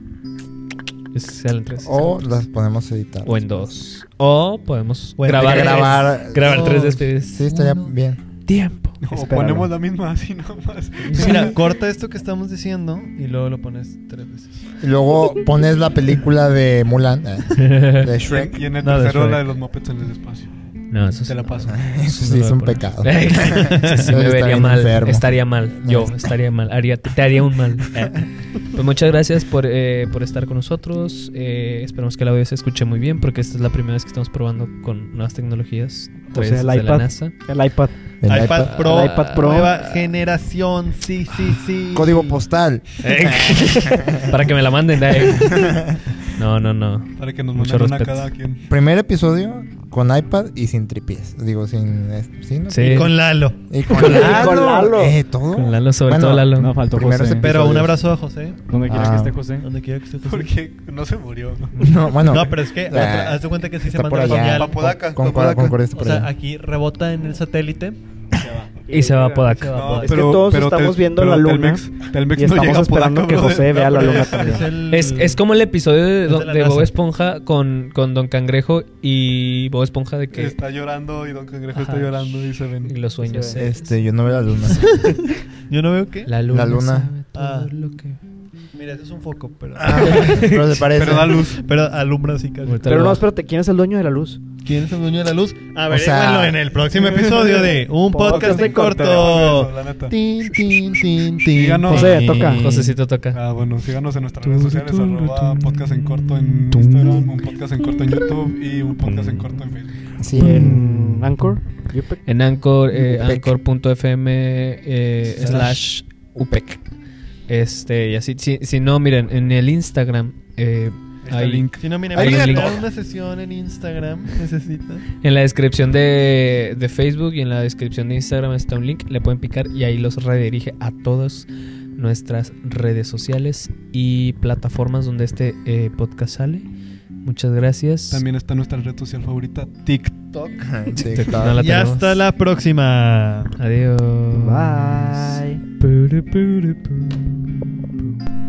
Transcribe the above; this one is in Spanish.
Es salen tres. O las podemos editar. O en dos. O podemos O en grabar, tres. grabar, grabar No. tres despedidas. Sí, estaría bien. Tiempo. o Espéralo. ponemos la misma así nomás. Mira, corta esto que estamos diciendo y luego lo pones tres veces. Y luego pones la película de Mulan, eh, de Shrek. Y en el No, de tercero Shrek. la de los mopeds en el espacio. No, eso Te sí la no. paso. Eso no sí lo es un voy a poner. pecado. Sí, sí, Eso me está vería bien mal. enfermo. Estaría mal. No, Yo está- estaría mal. Haría, te, te haría un mal. Eh. Pues muchas gracias por, eh, por estar con nosotros. Eh, esperamos que el audio se escuche muy bien porque esta es la primera vez que estamos probando con nuevas tecnologías. O Pues sea, el de la iPad. NASA. El iPad. El iPad, iPad. Pro. El iPad Pro. Nueva generación. Sí, sí, sí. Código postal. Eh, Para que me la manden. eh. No, no, no. Para que nos Mucho manden una respeto. cada quien. Primer episodio con iPad y sin tripies. Digo, sin. eh, Sí, ¿no? Sí. Con Lalo. Y con, Con Lalo. Lalo. Eh, todo. Con Lalo, sobre Bueno, todo Lalo. No, faltó Primero José. se pe- Pero un Episodios. abrazo a José. Donde quiera Ah. que esté José. Donde quiera que esté José. Porque no se murió. No, bueno. No, pero es que Ah, haz de cuenta que sí se está por manda allá. la señal. Popodaca, Con, con, Popodaca. con corriente O por sea, allá. aquí rebota en el satélite. Y se va a Se Podaca. va a No, Popodaca. Es que todos estamos viendo la luna Telmex, Telmex y no estamos llega a esperando Podaca, que brother. José vea la pero- luna también. el- Es, es como el episodio de, Mm. Es Don- de la de Bob NASA. Esponja con, con Don Cangrejo y Bob Esponja de que... Está llorando y Don Cangrejo está Ah, Ajá. llorando y se Y ven. los sueños. Sí. eh. Este, yo no veo la luna. Yo no veo qué. La La luna. luna. sabe todo Ah. lo que- Mira, eso es un foco, pero. pero se Ah, parece. Pero da luz. Pero alumbra así casi. Ahorita Pero lo- no, espérate, ¿quién es el dueño de la luz? ¿Quién es el dueño de la luz? O sea- Averígüenlo en el próximo episodio de Un Podcast Podcast en en Corto. Corto. La neta. Tin, tin, tin, tin, Díganos. tin. José, toca. Josecito toca. Ah, bueno, síganos en nuestras redes sociales, arroba podcast en corto en Instagram, un podcast en corto en YouTube y un podcast en corto en Facebook. Sí. En Anchor, Yupek. En Anchor, eh, Upec. anchor.fm eh, slash upec. Este, y así, si, si no, miren, en el Instagram, eh, ahí- Si no, miren, Ahí para link. crear una sesión en Instagram necesita. en la descripción de, de Facebook y en la descripción de Instagram está un link, le pueden picar y ahí los redirige a todas nuestras redes sociales y plataformas donde este eh, podcast sale. Muchas gracias. También está nuestra red social favorita, TikTok. Sí, Te- claro. no la Y tenemos. hasta la próxima. Adiós. Bye. Puru, puru, puru.